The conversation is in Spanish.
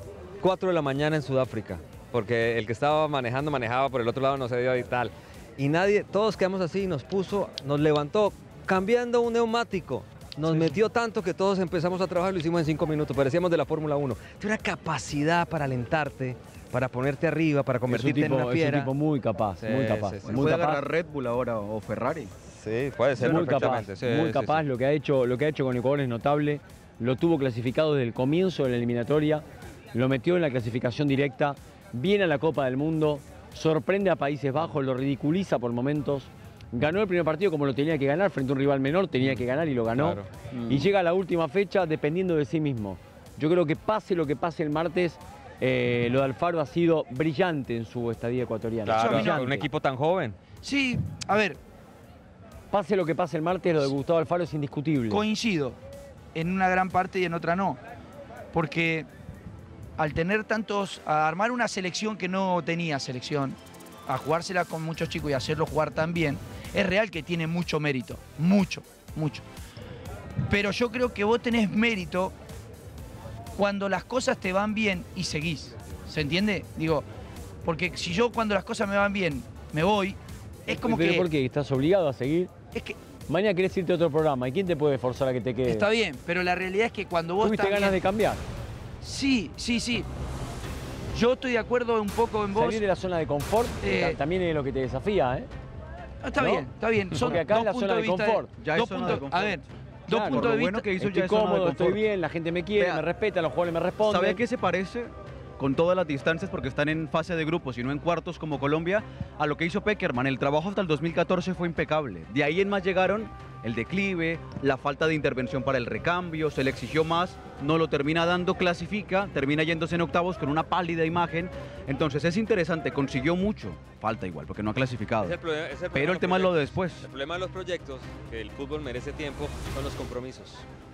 4 de la mañana en Sudáfrica, porque el que estaba manejando manejaba por el otro lado, no se dio y tal. Y nadie, todos quedamos así, nos puso, nos levantó cambiando un neumático. Nos metió tanto que todos empezamos a trabajar, lo hicimos en cinco minutos, parecíamos de la Fórmula 1. Tiene una capacidad para alentarte, para ponerte arriba, para Es un, convertirte tipo, en una es un tipo muy capaz, Sí, muy capaz. sí, sí. Muy puede capaz. agarrar Red Bull ahora o Ferrari. Sí, puede ser muy capaz, perfectamente. muy sí, capaz. sí. Lo que ha hecho, lo que ha hecho con Ecuador es notable. Lo tuvo clasificado desde el comienzo de la eliminatoria, lo metió en la clasificación directa, viene a la Copa del Mundo, sorprende a Países Bajos, lo ridiculiza por momentos. Ganó el primer partido como lo tenía que ganar frente a un rival menor, tenía que ganar y lo ganó. Claro. Y llega a la última fecha dependiendo de sí mismo. Yo creo que pase lo que pase el martes, eh, lo de Alfaro ha sido brillante en su estadía ecuatoriana. Claro, Brillante. un equipo tan joven. Sí, a ver, Pase lo que pase el martes, lo de Gustavo Alfaro es indiscutible. coincido en una gran parte y en otra no. Porque al tener tantos, a armar una selección que no tenía selección, a jugársela con muchos chicos y hacerlo jugar tan bien, es real que tiene mucho mérito. Mucho, mucho. Pero yo creo que vos tenés mérito cuando las cosas te van bien y seguís. ¿Se entiende? Digo, porque si yo cuando las cosas me van bien me voy, es como ¿Pero que. por qué? ¿Estás obligado a seguir? Es que Mañana querés irte a otro programa. ¿Y quién te puede forzar a que te quedes? está bien, pero la realidad es que cuando vos ¿Tuviste ganas bien- de cambiar? Sí, sí, sí. Yo estoy de acuerdo un poco en vos. Salir de la zona de confort Eh, eh, también es lo que te desafía, ¿eh? Ah, está ¿no? bien, está bien. Son Porque acá es la zona de confort. Ya es dos zona puntos- de confort. A ver, dos Claro. puntos de lo bueno vista. que hizo Estoy ya cómodo, estoy bien, la gente me quiere, Vea. me respeta, los jugadores me responden. ¿Sabe a qué se parece? Con todas las distancias, porque están en fase de grupos y no en cuartos como Colombia, a lo que hizo Peckerman. El trabajo hasta el 2014 fue impecable. De ahí en más llegaron el declive, la falta de intervención para el recambio, se le exigió más, no lo termina dando, clasifica, termina yéndose en octavos con una pálida imagen. Entonces es interesante, consiguió mucho, falta igual, porque no ha clasificado. Es el problema- es el Pero el tema es lo de después. El problema de los proyectos, que el fútbol merece tiempo, son los compromisos.